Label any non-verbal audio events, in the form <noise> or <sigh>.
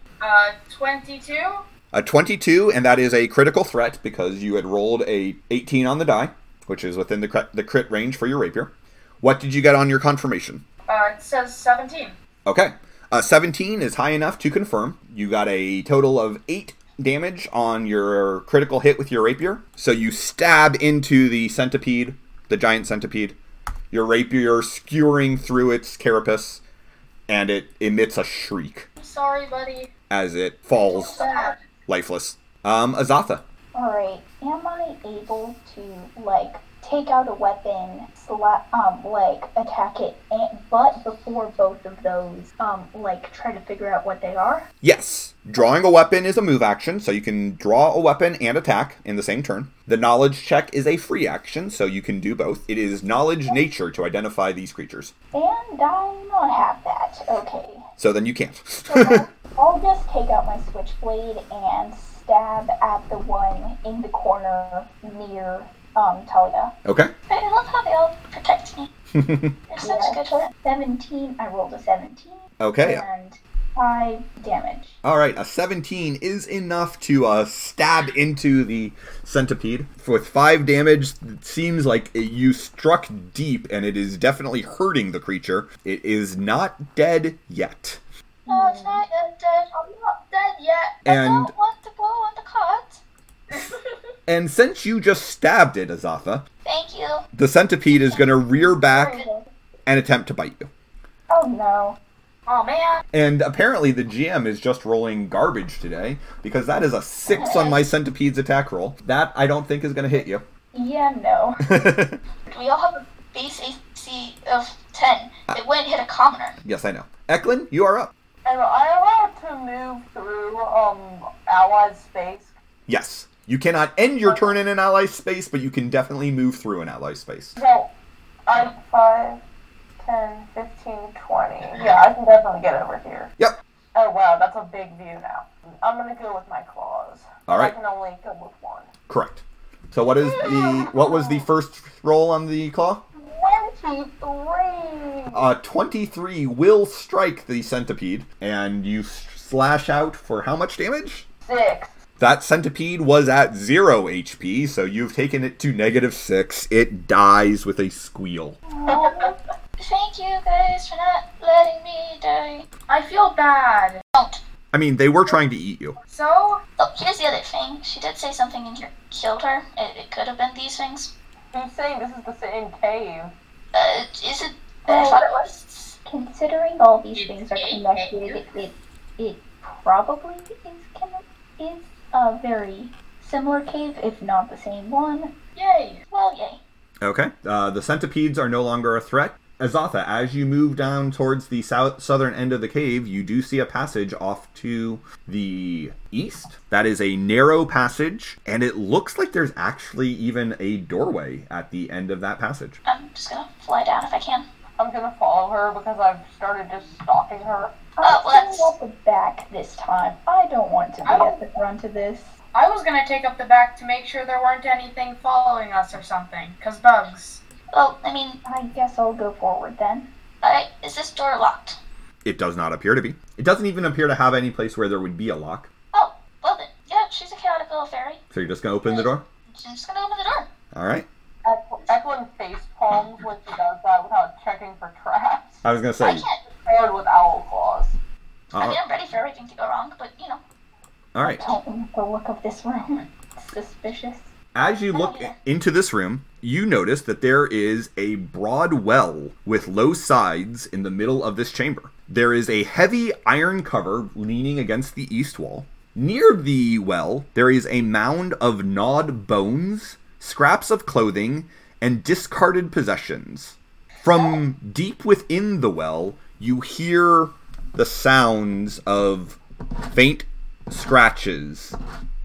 Uh, 22? a 22 and that is a critical threat because you had rolled a 18 on the die which is within the crit, the crit range for your rapier what did you get on your confirmation Uh, it says 17. okay a 17 is high enough to confirm you got a total of 8 damage on your critical hit with your rapier so you stab into the centipede the giant centipede your rapier skewering through its carapace and it emits a shriek I'm sorry, buddy. as it falls Sad. lifeless um azatha Alright, am I able to, like, take out a weapon, sla- um, like, attack it, and, but before both of those, um, like, try to figure out what they are? Yes. Drawing a weapon is a move action, so you can draw a weapon and attack in the same turn. The knowledge check is a free action, so you can do both. It is knowledge nature to identify these creatures. And I not have that. Okay. So then you can't. So I'll just take out my switchblade and stab at the one in the corner near, um, Talia. <laughs> okay. I love how they all protect me. They're such Yeah. good friends. 17, I rolled a 17, Okay. and 5 damage. All right, a 17 is enough to uh, stab into the centipede. With 5 damage, it seems like you struck deep and it is definitely hurting the creature. It is not dead yet. No, it's not yet dead. I'm not dead yet. I And- don't want to blow on the cot. And since you just stabbed it, Azatha, Thank you. the centipede is going to rear back and attempt to bite you. Oh no. Oh, man. And apparently, the GM is just rolling garbage today because that is a six on my centipede's attack roll. That I don't think is going to hit you. <laughs> Yeah, no. <laughs> We all have a base AC of 10. It wouldn't hit a commoner. yes, I know. Eklund, you are up. Am I allowed to move through um allied space? Yes. You cannot end your turn in an ally space, but you can definitely move through an ally space. No. I'm 5, 10, 15, 20. Yeah, I can definitely get over here. Yep. Uh, Oh wow, that's a big view now. I'm gonna go with my claws. All right. I can only go with one. Correct. So what is the what was the first roll on the claw? <laughs> Twenty-three. Uh, twenty-three will strike the centipede, and you s- slash out for how much damage? Six. That centipede was at zero HP, so you've taken it to negative six. It dies with a squeal. Thank you guys for not letting me die. I feel bad. Don't. I mean, they were trying to eat you. So, Oh, here's the other thing. She did say something in here killed her. It, it could have been these things. Who's saying this is the same cave? Uh, is it? I Oh, thought it was. Considering all these things are connected, it it probably is conne- is a very similar cave, if not the same one. yay. Well, yay. Okay. Uh, the centipedes are no longer a threat. Azatha, as you move down towards the south southern end of the cave, you do see a passage off to the east. That is a narrow passage, and it looks like there's actually even a doorway at the end of that passage. I'm just gonna fly down if I can. I'm gonna follow her because I've started just stalking her. Uh, I'm let's- staying at the back this time. I don't want to be Oh. at the front of this. I was gonna take up the back to make sure there weren't anything following us or something, cause bugs. Well, I mean, I guess I'll go forward then. alright, is this door locked? It does not appear to be. It doesn't even appear to have any place where there would be a lock. Oh, well then, yeah, she's a chaotic little fairy. So you're just gonna open the door? I'm just gonna open the door. All right. Eklund- Eklund face palms when she does that without checking for traps. I was gonna I say. can't. Paired with owl claws. I mean, Uh, I'm ready for everything to go wrong, but you know, all right. don't like the look of this room. <laughs> It's suspicious. As you look yeah. into this room, you notice that there is a broad well with low sides in the middle of this chamber. There is a heavy iron cover leaning against the east wall. Near the well, there is a mound of gnawed bones, scraps of clothing, and discarded possessions. From deep within the well, you hear the sounds of faint scratches